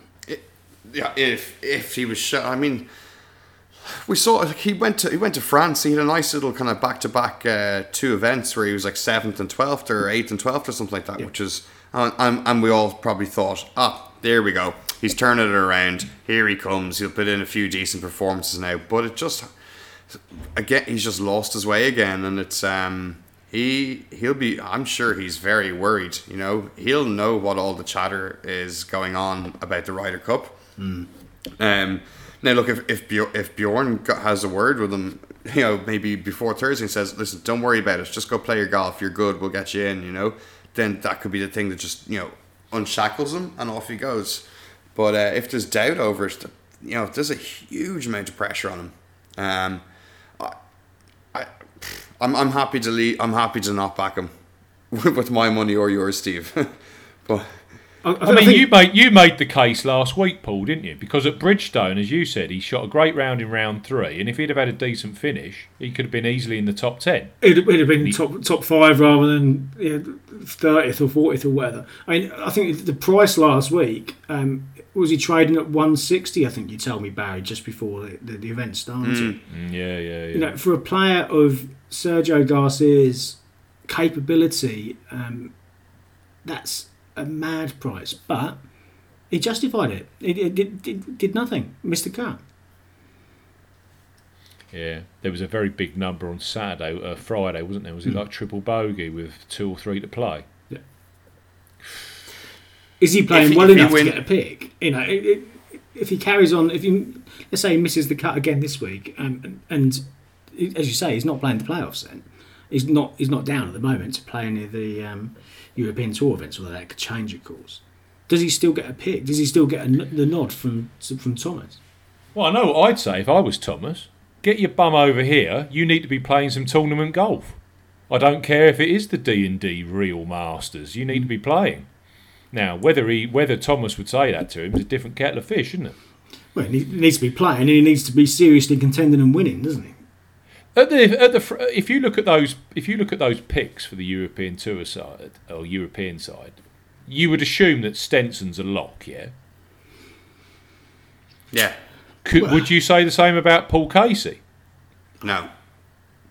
Yeah, if if he was, sh- I mean, we saw like he went to he went to France. He had a nice little kind of back to back two events where he was like seventh and twelfth or eighth and twelfth or something like that, which is and, and and we all probably thought, ah, there we go. He's turning it around. Here he comes. He'll put in a few decent performances now, but it just again he's just lost his way again, and it's um he he'll be I'm sure he's very worried. You know he'll know what all the chatter is going on about the Ryder Cup. Um, now look if if, Bjor- if Bjorn got, has a word with him, you know maybe before Thursday and says, listen, don't worry about it. Just go play your golf. You're good. We'll get you in. You know, then that could be the thing that just you know unshackles him and off he goes. But uh, if there's doubt over it, you know, there's a huge amount of pressure on him. Um, I'm I'm happy to leave. I'm happy to not back him with my money or yours, Steve. but I, I mean, you made you made the case last week, Paul, didn't you? Because at Bridgestone, as you said, he shot a great round in round three, and if he'd have had a decent finish, he could have been easily in the top ten. It'd, it'd have been top top five rather than thirtieth or fortieth or whatever. I mean, I think the price last week um, was he trading at one sixty. I think you told me Barry just before the, the, the event started. Mm, yeah, yeah, yeah. You know, for a player of Sergio Garcia's capability, um, that's a mad price. But he justified it. It, it, did- did did nothing. Missed the cut. Yeah, there was a very big number on Saturday, uh, Friday, wasn't there? Was it like triple bogey with two or three to play? Is he playing If well if enough win- to get a pick? You know, it, it, if he carries on, if he let's say he misses the cut again this week, um, and, and as you say, he's not playing the playoffs. Then he's not he's not down at the moment to play any of the um, European Tour events, although that could change, of course. Does he still get a pick? Does he still get a n the nod from from Thomas? Well, I know what I'd say if I was Thomas. Get your bum over here. You need to be playing some tournament golf. I don't care if it is the D and D Real Masters. You need to be playing. Now, whether he whether Thomas would say that to him is a different kettle of fish, isn't it? Well, he needs to be playing, and he needs to be seriously contending and winning, doesn't he? At the at the if you look at those if you look at those picks for the European Tour side or European side, you would assume that Stenson's a lock. Yeah. yeah, Could, Well- would you say the same about Paul Casey? no.